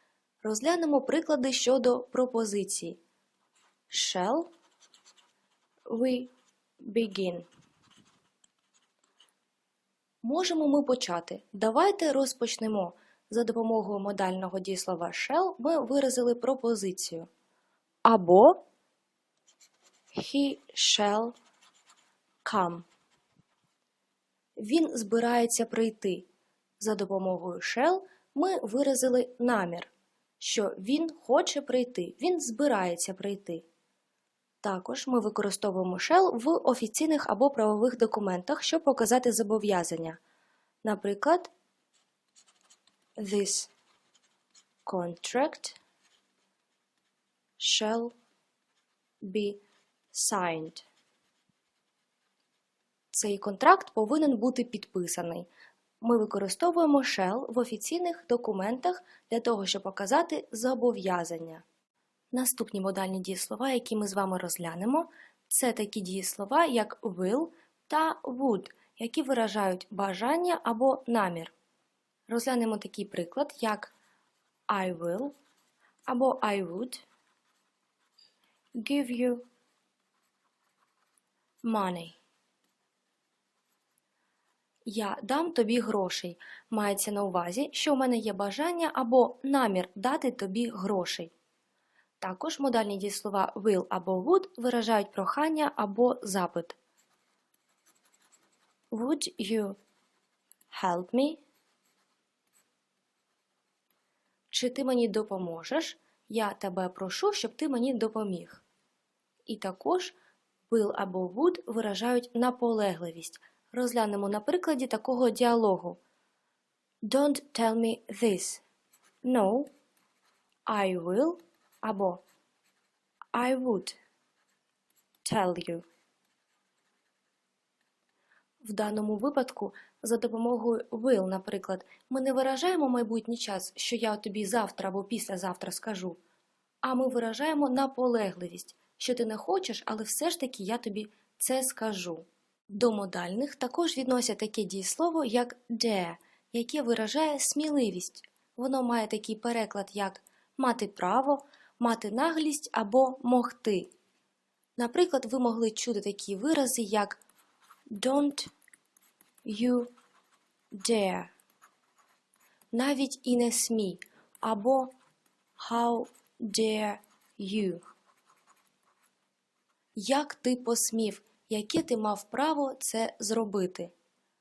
Розглянемо приклади щодо пропозицій. Shall we begin? Можемо ми почати. Давайте розпочнемо. За допомогою модального дієслова shall ми виразили пропозицію. Або He shall come. Він збирається прийти. За допомогою shall ми виразили намір, що він хоче прийти, він збирається прийти. Також ми використовуємо shall в офіційних або правових документах, щоб показати зобов'язання. Наприклад, This contract shall be signed. Цей контракт повинен бути підписаний. Ми використовуємо shall в офіційних документах для того, щоб показати зобов'язання. Наступні модальні дієслова, які ми з вами розглянемо, це такі дієслова, як will та would, які виражають бажання або намір. Розглянемо такий приклад, як I will або I would give you money. Я дам тобі грошей. Мається на увазі, що в мене є бажання або намір дати тобі грошей. Також модальні дієслова will або would виражають прохання або запит. Would you help me? Чи ти мені допоможеш? Я тебе прошу, щоб ти мені допоміг. І також will або would виражають наполегливість. Розглянемо на прикладі такого діалогу. Don't tell me this. No, I will або I would tell you. В даному випадку за допомогою will, наприклад, ми не виражаємо майбутній час, що я тобі завтра або післязавтра скажу, а ми виражаємо наполегливість, що ти не хочеш, але все ж таки я тобі це скажу. До модальних також відносять таке дієслово, як dare, яке виражає сміливість. Воно має такий переклад, як мати право, мати наглість або могти. Наприклад, ви могли чути такі вирази, як Don't you dare. Навіть і не смій. Або How dare you. Як ти посмів, яке ти мав право це зробити?